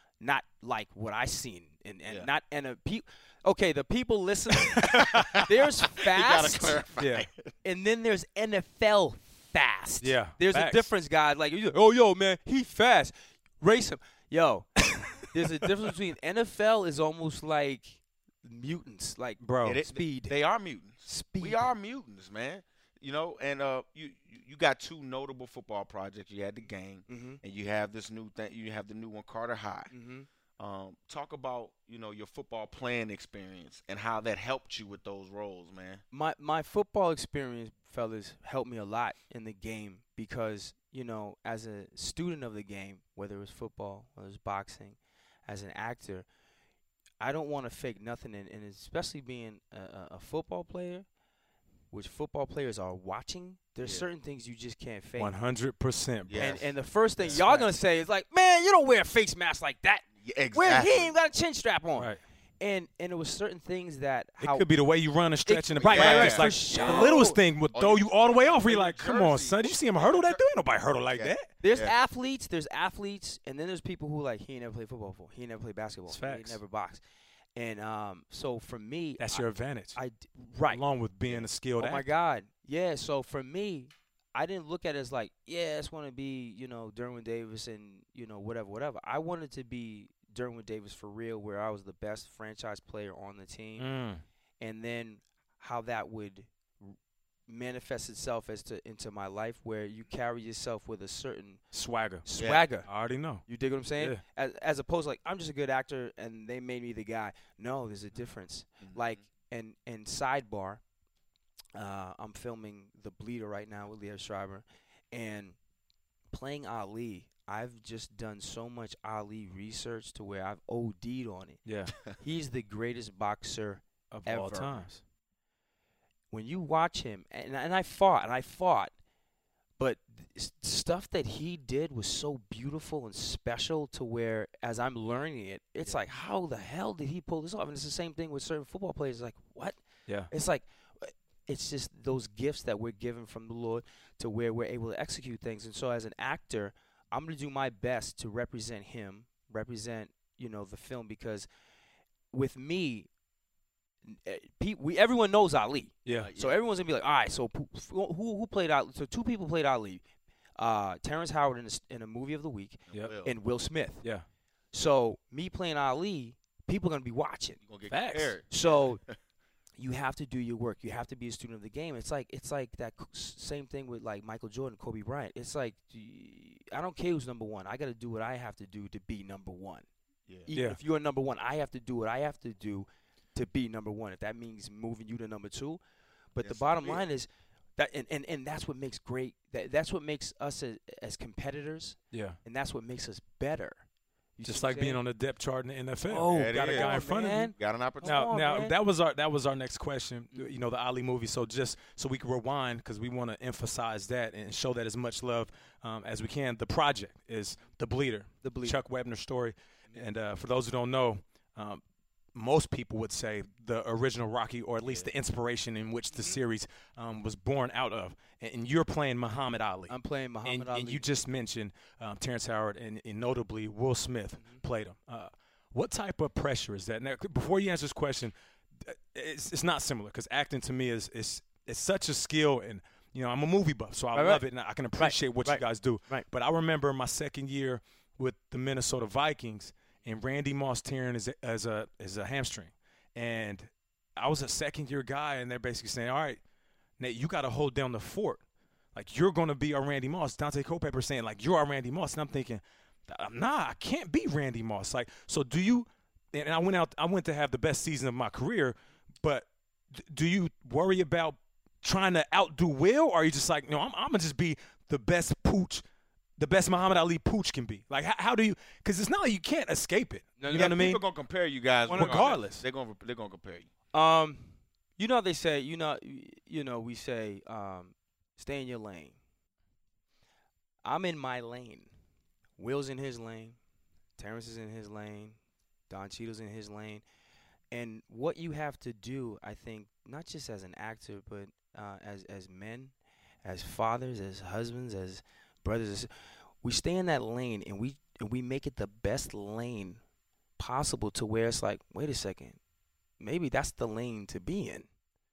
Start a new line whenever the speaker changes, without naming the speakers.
Not like what I seen, and and
Yeah.
not and a pe- Okay, the people listening, there's
You gotta
fast,
clarify.
Yeah.
and then there's NFL fast.
Yeah,
There's
facts.
a difference, guys. Like, you- oh, yo, man, he fast. Race him. Yo, there's a difference between NFL is almost like mutants, like
Bro.
Yeah, they-
speed.
They are mutants.
speed.
We are mutants, man. You know, and uh, you you you got two notable football projects. You had the game,
Mhm.
and you have this new thing. You have the new one, Carter High.
Mhm.
Um, talk about you know your football playing experience and how that helped you with those roles, man.
my my football experience, fellas, helped me a lot in the game because you know, as a student of the game, whether it was football, whether it was boxing, as an actor, I don't want to fake nothing, and, and especially being a, a, a football player, which football players are watching. There's
Yeah.
certain things you just can't fake.
100%.
Yeah.
And
Yes.
and the first thing
That's
y'all
right.
gonna say is like, man, you don't wear a face mask like that.
Yeah,
Where
exactly.
he ain't got a chin strap on.
Right.
And and it was certain things that
It
how
could be the way you run and stretch in the
right,
right,
practice.
right,
Like,
for
The
sure.
littlest thing would
Oh,
throw
you-
you all the way off. Where you're
New
like, come on,
Jersey.
son. Did you see him hurdle that dude? Ain't nobody hurdle like
Yeah.
that.
There's
Yeah.
athletes. There's athletes, and then there's people who like he ain't never played football before. He ain't never played basketball.
It's
He ain't
facts.
never boxed. And um, so for me,
That's your advantage.
I, I d- right.
Along with being a skilled
Oh my
actor.
God. Yeah. So for me, I didn't look at it as like, yeah, it's want to be, you know, Derwin Davis and, you know, whatever, whatever. I wanted to be Derwin Davis for real, where I was the best franchise player on the team.
Mm.
And then how that would manifest itself as to into my life where you carry yourself with a certain
Swagger.
swagger.
I already know.
You dig what I'm saying?
Yeah.
As, as opposed to like I'm just a good actor and they made me the guy. No, there's a difference. Like and and sidebar, uh, I'm filming The Bleeder right now with Leah Schreiber, and playing Ali. I've just done so much Ali research to where I've OD'd on it.
Yeah.
He's the greatest boxer
Of all
Ever.
times.
when you watch him, and, and I fought, and I fought, but s- stuff that he did was so beautiful and special to where, as I'm learning it, it's like, how the hell did he pull this off? And it's the same thing with certain football players. Like, what?
Yeah.
It's like, uh, it's just those gifts that we're given from the Lord to where we're able to execute things. And so, as an actor, I'm going to do my best to represent him, represent, you know, the film, because with me, n- eh, pe- we everyone knows Ali.
Yeah.
So everyone's gonna be like, all right. So p- who who played out? So two people played Ali, uh, Terrence Howard in a, s- in a movie of the week,
Yep.
Will,
and Will Smith.
Yeah.
So me playing Ali, people gonna be watching.
you gonna get
Facts.
compared.
So you have to do your work. You have to be a student of the game. It's like it's like that c- s- same thing with like Michael Jordan, Kobe Bryant. It's like y- I don't care who's number one. I gotta do what I have to do to be number one.
Yeah.
Even
Yeah.
if you're number one, I have to do what I have to do to be number one. If that means moving you to number two, but
Yes,
the bottom
it is.
line is that, and, and, and that's what makes great. That, that's what makes us as, as competitors,
Yeah.
and that's what makes us better. You
Just
see what I'm
like being
saying?
on the depth chart in the NFL.
Oh,
Yeah, it
got a
is.
guy in
on,
front of you.
man.
Got an opportunity.
Now,
on,
now
man.
that was our that was our next question. You know, the Ali movie. So just so we can rewind because we want to emphasize that and show that as much love um, as we can. The project is the Bleeder.
The Bleeder.
Chuck Webner story. And uh, for those who don't know, um, most people would say the original Rocky, or at least the inspiration in which
Mm-hmm.
the series um, was born out of. And, and you're playing Muhammad Ali.
I'm playing Muhammad
and,
Ali.
And you just mentioned um, Terrence Howard, and, and notably Will Smith
Mm-hmm.
played him. Uh, what type of pressure is that? Now, c- before you answer this question, uh, it's, it's not similar because acting to me is is it's such a skill, and you know I'm a movie buff, so I
Right,
love
right.
it, and I can appreciate what you
right,
guys do.
right.
But I remember my second year with the Minnesota Vikings, and Randy Moss tearing is as a as a hamstring, and I was a second year guy, and they're basically saying, all right. Nate, you got to hold down the fort. Like you're going to be our Randy Moss. Dante Culpepper saying like you're our Randy Moss, and I'm thinking, nah, I can't be Randy Moss. Like so, do you? And I went out. I went to have the best season of my career, but d- do you worry about trying to outdo Will, or are you just like, no, I'm, I'm gonna just be the best pooch, the best Muhammad Ali pooch can be. Like how, how do you? Because it's not like you can't escape it.
No,
you
no,
know what I mean?
People gonna compare you guys
Well, regardless.
regardless. They're gonna they're gonna compare you.
Um, you know they say you know you know we say um, stay in your lane. I'm in my lane. Will's in his lane. Terrence is in his lane. Don Cheadle's in his lane. And what you have to do, I think, not just as an actor, but uh, as as men, as fathers, as husbands, as brothers, as, we stay in that lane and we and we make it the best lane possible to where it's like, wait a second, maybe that's the lane to be in.